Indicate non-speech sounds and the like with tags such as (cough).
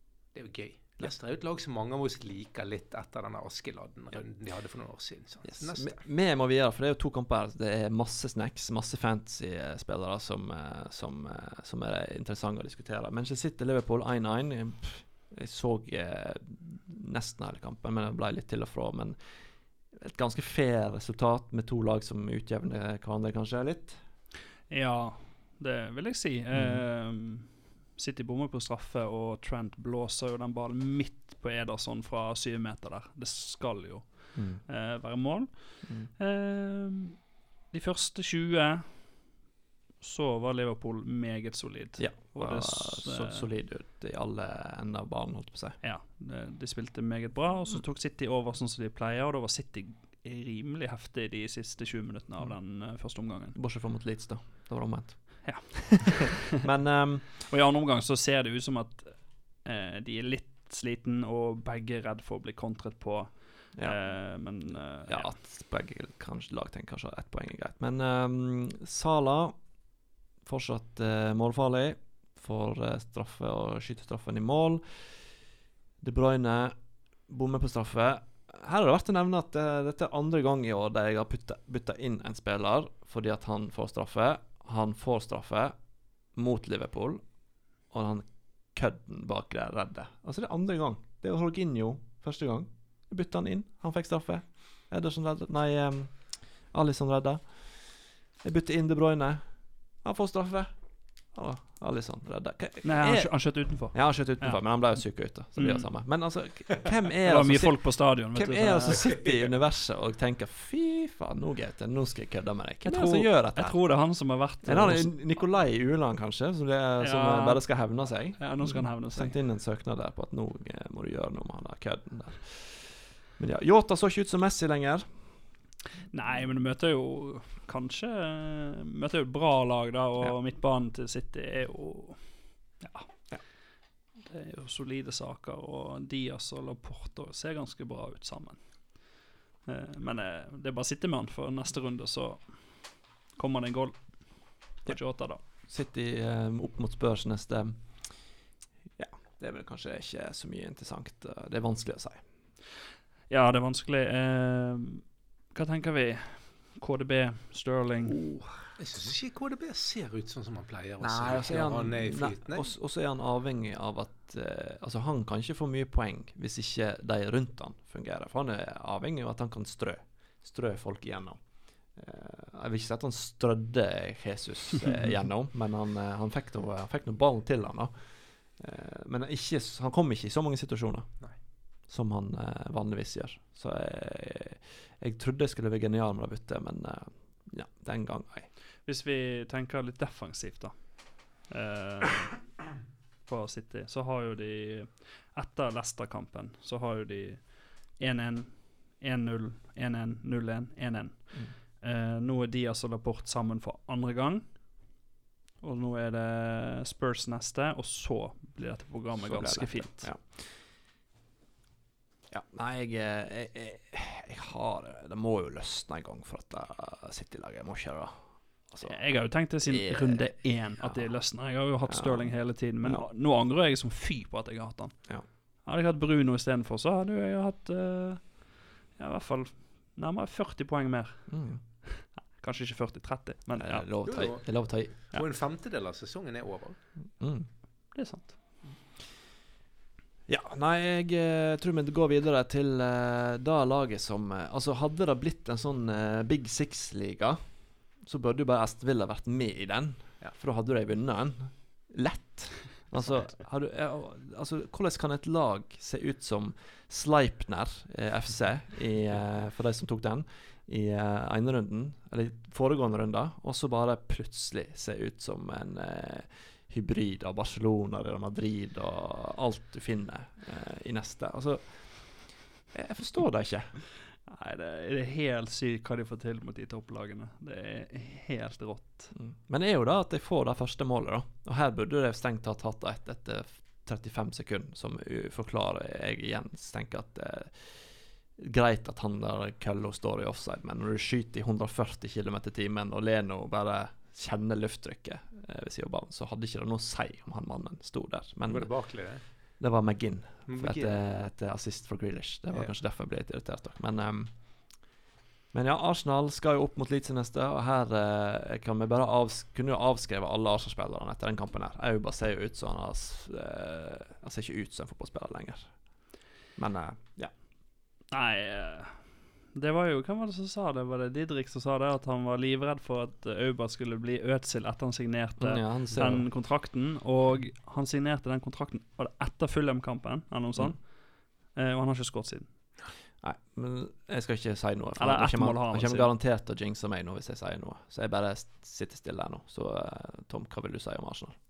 Det er jo gøy. Leicester er jo et lag som mange av oss liker litt etter denne Askeladden-runden de hadde for noen år siden. Yes. Vi må videre, for det er jo to kamper her. Det er masse snacks, masse fantasy-spillere som, eh, som, eh, som er interessante å diskutere. Manchester City-Liverpool 1-1. Jeg- så eh, nesten hele kampen, men det ble litt til og fra. Men et ganske fair resultat med to lag som utjevner hverandre kanskje litt. Ja, det vil jeg si. Eh, City bommer på straffe, og Trent blåser jo den ballen midt på Ederson fra syv meter der. Det skal jo eh, være mål. Mm. Eh, de første 20 så var Liverpool meget solid. Ja, Og det så eh, solid ut i alle ender av banen, holdt på å si. Ja, de, de spilte meget bra, og så tok City over sånn som de pleier, og da var City rimelig heftig de siste 20 minuttene av den eh, første omgangen. Bortsett fra mot Leeds, da. Da var det omvendt. Ja. (laughs) (laughs) Men um, Og i andre omgang så ser det ut som at eh, de er litt sliten, og begge er redd for å bli kontret på. ja. Eh, men eh, Ja, at begge kanskje lag tenker kanskje ett poeng er greit. Men um, Sala fortsatt eh, målfarlig. Får eh, straffe og skyter straffen i mål. De Bruyne bommer på straffe. Her er det verdt å nevne at eh, dette er andre gang i år der jeg har bytta inn en spiller fordi at han får straffe. Han får straffe mot Liverpool, og han kødden bak det redder. Altså, det er andre gang. Det er Jorginho første gang. Jeg bytta han inn. Han fikk straffe. Ederson redda Nei, um, Alison redda. Jeg bytter inn De Bruyne. Han får straffe. Og sånn redda. Nei, han, er- skjø- han skjøt utenfor. Ja, han skjøt utenfor, Ja. men han ble jo syk ute. Så det blir det Mm. samme. Men altså, (laughs) hvem Det er var det mye folk på stadion. hvem er det som sitter i universet og tenker 'fy faen, nå Gaute, nå skal jeg kødde med deg'? Hvem Jeg er det som gjør dette? Jeg tror det er han som har vært Er det Nikolai Uland, kanskje, som, det, som Ja. bare skal hevne seg? Ja, nå skal han hevne seg. Sendt inn en søknad der på at nå eh, må du gjøre noe med han der kødden der. Men ja, Yota så ikke ut som Messi lenger. Nei, men du møter jo kanskje Møter jo et bra lag, da, og Ja. midtbanen til City er jo ja. Ja. Det er jo solide saker, og Diaz og Laporto ser ganske bra ut sammen. Eh, men eh, det er bare å sitte med han, for neste runde så kommer det en goal på 28, da. City eh, opp mot Spørs neste Ja, det er vel kanskje ikke så mye interessant. Det er vanskelig å si. Ja, det er vanskelig. Eh, hva tenker vi? KDB, Sterling Jeg syns ikke KDB ser ut sånn som han pleier å Nei, se ut når han, han er i nei, flyten. og så er han avhengig av at eh, Altså, han kan ikke få mye poeng hvis ikke de rundt han fungerer. For han er avhengig av at han kan strø. Strø folk igjennom. Eh, jeg vil ikke si at han strødde Jesus eh, (laughs) gjennom, men han, eh, han fikk nå han fikk nå ballen til han da. Eh, men ikke, han kom ikke i så mange situasjoner. Nei. som han eh, vanligvis gjør. Så jeg, jeg trodde jeg skulle være genial med det byttet, men eh, ja, den gang nei. Hvis vi tenker litt defensivt, da. Eh, på City, så har jo de Etter Leicester-kampen så har jo de 1-1, 1-0, 1-1, 0-1, 1-1. Mm. Eh, nå er Diaz og Laporte sammen for andre gang. Og nå er det Spurs neste, og så blir dette programmet Så ganske det fint. Ja. Ja. Nei, jeg, eh, jeg, jeg, jeg har Det må jo løsne en gang for at uh, City-laget må ikke det. Altså, Jeg har jo tenkt det siden Det- runde én at ja. det løsner. Jeg har jo hatt Ja. Stirling hele tiden, men Ja. nå angrer jeg som fy på at jeg har hatt han. Ja. Hadde jeg hatt Bruno istedenfor, så hadde jo jeg hatt uh, ja, i hvert fall nærmere 40 poeng mer. mm. (laughs) Kanskje ikke 40-30, men det, ja. Jo, jo. det er lov å ta i. Og en femtedel av sesongen er over. Mm. det er sant. Ja, nei, jeg eh, tror vi går videre til uh, da laget som eh, Altså, hadde det blitt en sånn Big Six-liga, så burde jo bare Aston Villa vært med i den. Ja. For da hadde de vunnet den. Lett. (laughs) Altså, har du, altså, hvordan kan et lag se ut som Sleipner eh, FC, i, eh, for de som tok den, i eh, ene runden, eller foregående runde, og så bare plutselig se ut som en eh, hybrid av Barcelona, Real Madrid og alt du finner eh, i neste. Altså, jeg, forstår det ikke. Nei, det, det er helt sykt hva de får til mot de topplagene. Det er helt rått. Mm. Men det er jo da at de får det første målet, da. Og her burde de strengt tatt hatt ett etter 35 sekunder, som forklarer jeg igjen tenker at eh, Greit at han der kølla står i offside, men når du skyter i 140 km i timen, og Leno bare kjenner lufttrykket eh, ved siden av banen, så hadde ikke det noe å si om han mannen sto der. Men Var det baklig, det? det var McGinn. McGinn. etter, et assist for Grealish. Det var yeah. kanskje derfor jeg ble litt irritert. Men, um, men ja, Arsenal skal jo opp mot Leeds neste, og her eh, kan vi bare avs kunne jo avskrive alle Arsenal-spillerne etter den kampen. her. Auba ser jo ut som han har eh, Han ser ikke ut som en fotballspiller lenger. Men eh, ja. Nei, eh, det var jo Hvem var det som sa det? Var det Didrik som sa det? At han var livredd for at eh, Auba skulle bli Ødsel etter han signerte ja han den den kontrakten. Og han signerte den kontrakten Var det etter Fulham-kampen, eller noe sånt? Eh, og han har ikke skåret siden. Nei, men jeg skal ikke si noe. for Eller ett mål har han han kommer garantert til å jinxe meg nå hvis jeg sier noe. Så jeg bare sitter stille her nå. Så eh, Tom, hva vil du si om Arsenal?